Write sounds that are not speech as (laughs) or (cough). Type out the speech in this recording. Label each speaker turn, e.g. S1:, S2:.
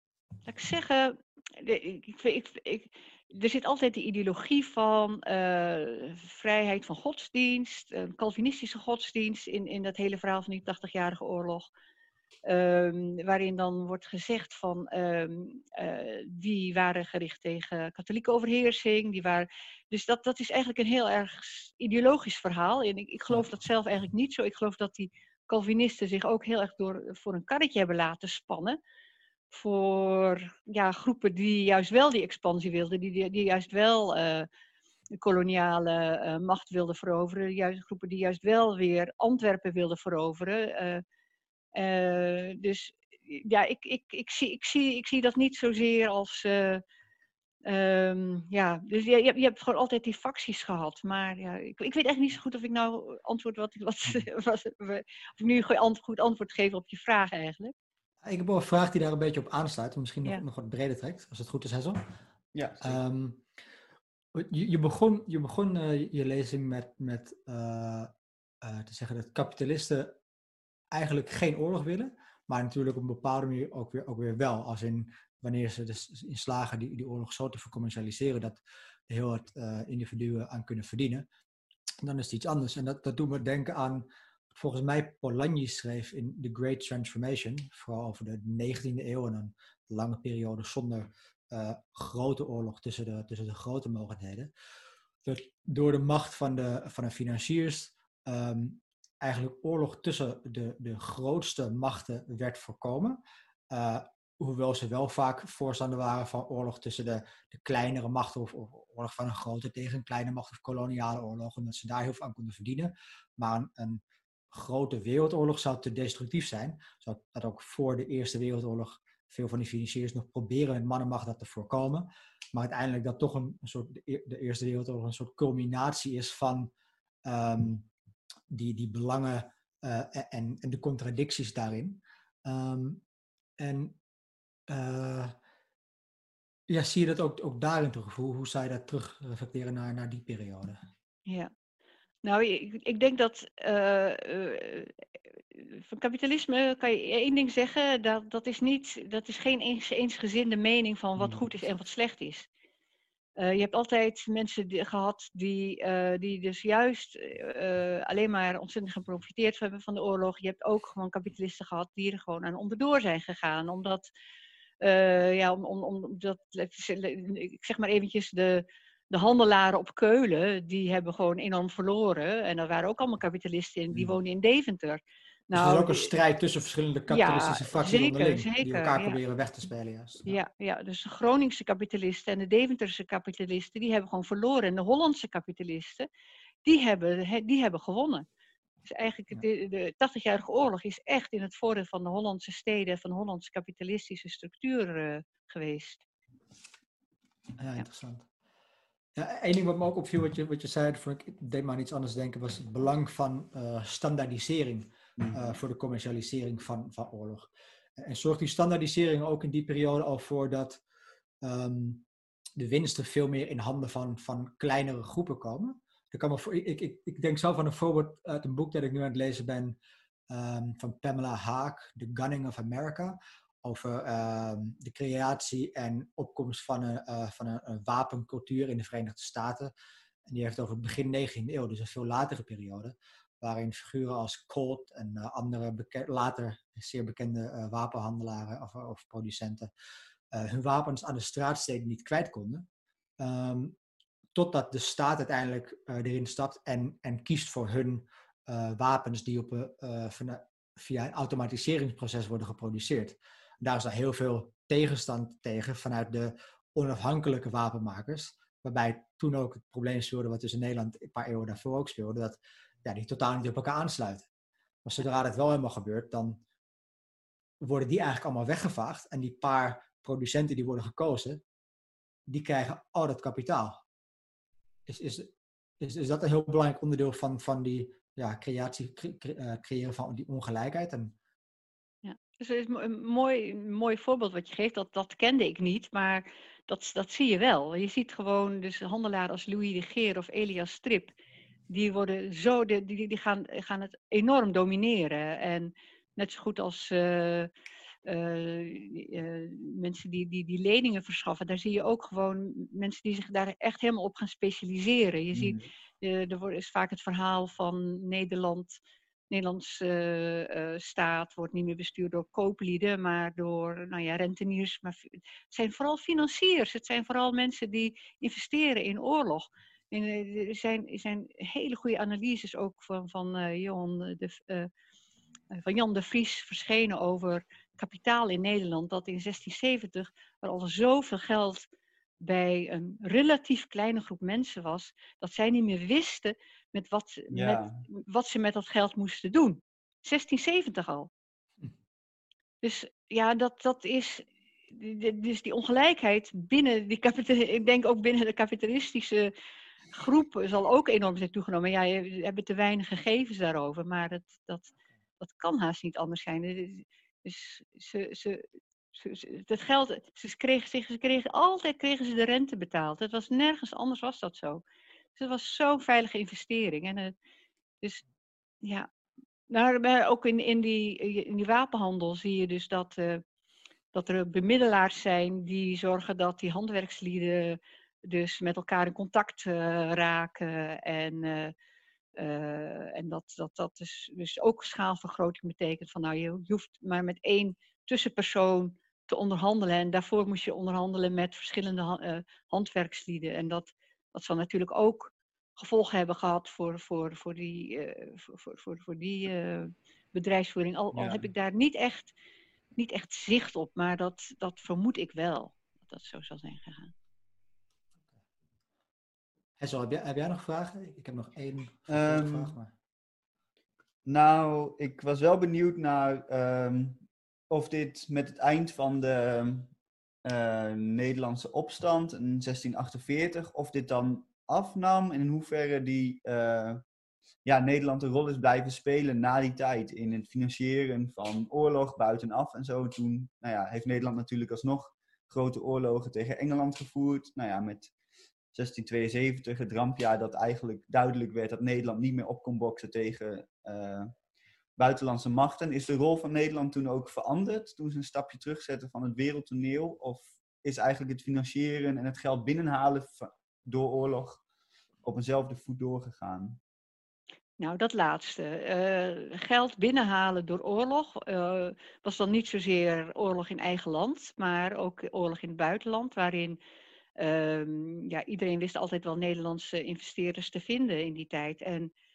S1: laat ik zeggen, ik, ik, ik, er zit altijd de ideologie van uh, vrijheid van godsdienst, een Calvinistische godsdienst in, in dat hele verhaal van die 80-jarige oorlog. Um, waarin dan wordt gezegd van um, uh, die waren gericht tegen katholieke overheersing. Die waren, dus dat, dat is eigenlijk een heel erg ideologisch verhaal. En ik, ik geloof dat zelf eigenlijk niet zo. Ik geloof dat die Calvinisten zich ook heel erg door, voor een karretje hebben laten spannen. Voor ja, groepen die juist wel die expansie wilden, die, die, juist wel de koloniale uh, macht wilden veroveren. Juist, groepen die juist wel weer Antwerpen wilden veroveren. Uh, dus ja, ik, ik, ik, zie, ik, zie, ik zie dat niet zozeer als Um, ja, dus je, je, hebt gewoon altijd die facties gehad. Maar ja, ik, ik weet echt niet zo goed of ik nou antwoord wat, wat, (laughs) wat of ik nu een goed antwoord geef op je vraag eigenlijk.
S2: Ik heb wel een vraag die daar een beetje op aansluit, misschien nog, nog wat breder trekt, als het goed is, Hessel.
S3: Ja.
S2: Um, je, je, begon, je, begon uh, je lezing met, met uh, uh, te zeggen dat kapitalisten eigenlijk geen oorlog willen, maar natuurlijk op een bepaalde manier ook weer, ook weer wel. Als in wanneer ze dus in slagen die, die oorlog zo te vercommercialiseren dat heel wat uh, individuen aan kunnen verdienen, dan is het iets anders. En dat, dat doet me denken aan, volgens mij Polanyi schreef in The Great Transformation, vooral over de 19e eeuw en een lange periode zonder uh, grote oorlog tussen de, tussen de grote mogelijkheden. Dat door de macht van de, van de financiers um, eigenlijk oorlog tussen de, de grootste machten werd voorkomen. Uh, hoewel ze wel vaak voorstander waren van oorlog tussen de, de kleinere machten of, oorlog van een grote tegen een kleine macht of koloniale oorlog, omdat ze daar heel veel aan konden verdienen. Maar een, een grote wereldoorlog zou te destructief zijn, zodat ook voor de Eerste Wereldoorlog veel van die financiers nog proberen met mannenmacht dat te voorkomen. Maar uiteindelijk dat toch een, soort, de Eerste Wereldoorlog een soort culminatie is van um, die, die belangen uh, en, en de contradicties daarin. Um, en uh, ja, zie je dat ook, ook daarin terug? Hoe, hoe zou je dat terug reflecteren naar, naar die periode?
S1: Ja, nou, ik, ik denk dat uh, uh, van kapitalisme kan je één ding zeggen, dat, dat is, niet, dat is geen eens, eensgezinde mening van wat goed is en wat slecht is. Uh, je hebt altijd mensen die, gehad die, uh, die dus juist uh, alleen maar ontzettend geprofiteerd hebben van de oorlog. Je hebt ook gewoon kapitalisten gehad die er gewoon aan onderdoor zijn gegaan. Omdat uh, ja, om, om, om dat, ik zeg maar eventjes, de, de handelaren op Keulen, die hebben gewoon enorm verloren. En dat waren ook allemaal kapitalisten, in, die mm. woonden in Deventer.
S2: Dus
S1: Nou,
S2: er is ook een strijd tussen verschillende kapitalistische fracties
S1: zeker,
S2: onderling, die elkaar
S1: ja.
S2: proberen weg te spelen juist.
S1: Ja, ja, dus de Groningse kapitalisten en de Deventerse kapitalisten, die hebben gewoon verloren. En de Hollandse kapitalisten, die hebben, he- die hebben gewonnen. Dus eigenlijk, de, de 80-jarige oorlog is echt in het voordeel van de Hollandse steden, van de Hollandse kapitalistische structuur eh, geweest.
S2: Ja, interessant. Ja, Eén ding wat me ook opviel, wat je, wat je zei, ik, deed maar aan iets anders denken, was het belang van eh, standaardisering
S3: Mhm.
S2: eh, voor de commercialisering van, van oorlog. En zorgt die standaardisering ook in die periode al voor dat ehm, de winsten veel meer in handen van, van kleinere groepen komen? Ik, kan me ik, ik, ik denk zelf aan een voorbeeld uit een boek dat ik nu aan het lezen ben ehm, van Pamela Haak, The Gunning of America, over ehm, de creatie en opkomst van een, eh, van een, wapencultuur in de Verenigde Staten. En die heeft over begin 19e eeuw, dus een veel latere periode, waarin figuren als Colt en eh, andere later zeer bekende eh, wapenhandelaren of, of producenten hun wapens aan de straatsteden niet kwijt konden. Ehm, totdat de staat uiteindelijk eh, erin stapt en, en kiest voor hun eh, wapens die op, eh, via een automatiseringsproces worden geproduceerd. Daar is dan heel veel tegenstand tegen vanuit de onafhankelijke wapenmakers. Waarbij toen ook het probleem speelde, wat dus in Nederland een paar eeuwen daarvoor ook speelde, dat ja, die totaal niet op elkaar aansluiten. Maar zodra dat wel helemaal gebeurt, dan worden die eigenlijk allemaal weggevaagd. En die paar producenten die worden gekozen, die krijgen al dat kapitaal. Is, is, is, is dat een heel belangrijk onderdeel van, van die ja, creatie, cre- cre- eh, creëren van die ongelijkheid? En,
S1: Ja. Dus is een mooi, mooi voorbeeld wat je geeft, dat, dat kende ik niet, maar dat, dat zie je wel. Je ziet gewoon dus handelaren als Louis de Geer of Elias Strip, die worden zo, die, die, die gaan, gaan het enorm domineren. En net zo goed als eh, mensen die, die, die leningen verschaffen, daar zie je ook gewoon mensen die zich daar echt helemaal op gaan specialiseren. Je ziet,
S3: Mhm.
S1: eh, er is vaak het verhaal van Nederland. Nederlandse eh, eh, staat wordt niet meer bestuurd door kooplieden, maar door nou ja, renteniers. Maar het zijn vooral financiers. Het zijn vooral mensen die investeren in oorlog. En, eh, er, zijn, er zijn hele goede analyses ook van, van, eh, Johan de, eh, van Jan de Vries verschenen over kapitaal in Nederland. Dat in 1670 er al zoveel geld bij een relatief kleine groep mensen was, dat zij niet meer wisten met wat,
S3: Ja.
S1: met, wat ze met dat geld moesten doen. 1670 al.
S2: Hm.
S1: Dus ja, dat, dat is. Dus die ongelijkheid binnen die kapita- ik denk ook binnen de kapitalistische groep zal ook enorm zijn toegenomen. Ja, je hebben te weinig gegevens daarover, maar dat, dat, dat kan haast niet anders zijn. Dus ze, ze, ze, dat geld, ze kregen, ze kregen altijd kregen ze de rente betaald. Het was nergens anders was dat zo. Dus het was zo'n veilige investering. En, het- dus ja, nou, ook in, in, die, in die wapenhandel zie je dus dat, eh, dat er bemiddelaars zijn die zorgen dat die handwerkslieden dus met elkaar in contact eh, raken. En, eh, en dat dat, dat dus, dus ook schaalvergroting betekent van nou, je, hoeft maar met één tussenpersoon te onderhandelen. En daarvoor moest je onderhandelen met verschillende ha- eh, handwerkslieden. En dat, dat zal natuurlijk ook gevolgen hebben gehad voor, voor, voor die, eh, voor, voor, voor, voor die bedrijfsvoering. Al, heb ik daar niet echt, niet echt zicht op, maar dat, dat vermoed ik wel. Dat dat zo zal zijn gegaan.
S2: Heb jij, heb jij nog vragen? Ik heb nog één
S3: Ehm,
S2: vraag. Maar...
S3: Nou, ik was wel benieuwd naar ehm, of dit met het eind van de eh, Nederlandse opstand in 1648, of dit dan afnam en in hoeverre die eh, ja, Nederland een rol is blijven spelen na die tijd in het financieren van oorlog buitenaf en zo. Toen nou ja, heeft Nederland natuurlijk alsnog grote oorlogen tegen Engeland gevoerd. Nou ja, met 1672, het rampjaar dat eigenlijk duidelijk werd dat Nederland niet meer op kon boksen tegen eh, buitenlandse machten. Is de rol van Nederland toen ook veranderd? Toen ze een stapje terugzetten van het wereldtoneel? Of is eigenlijk het financieren en het geld binnenhalen door oorlog op eenzelfde voet doorgegaan?
S1: Nou, dat laatste. Eh, geld binnenhalen door oorlog eh, was dan niet zozeer oorlog in eigen land, maar ook oorlog in het buitenland, waarin ehm, ja, iedereen wist altijd wel Nederlandse investeerders te vinden in die tijd. En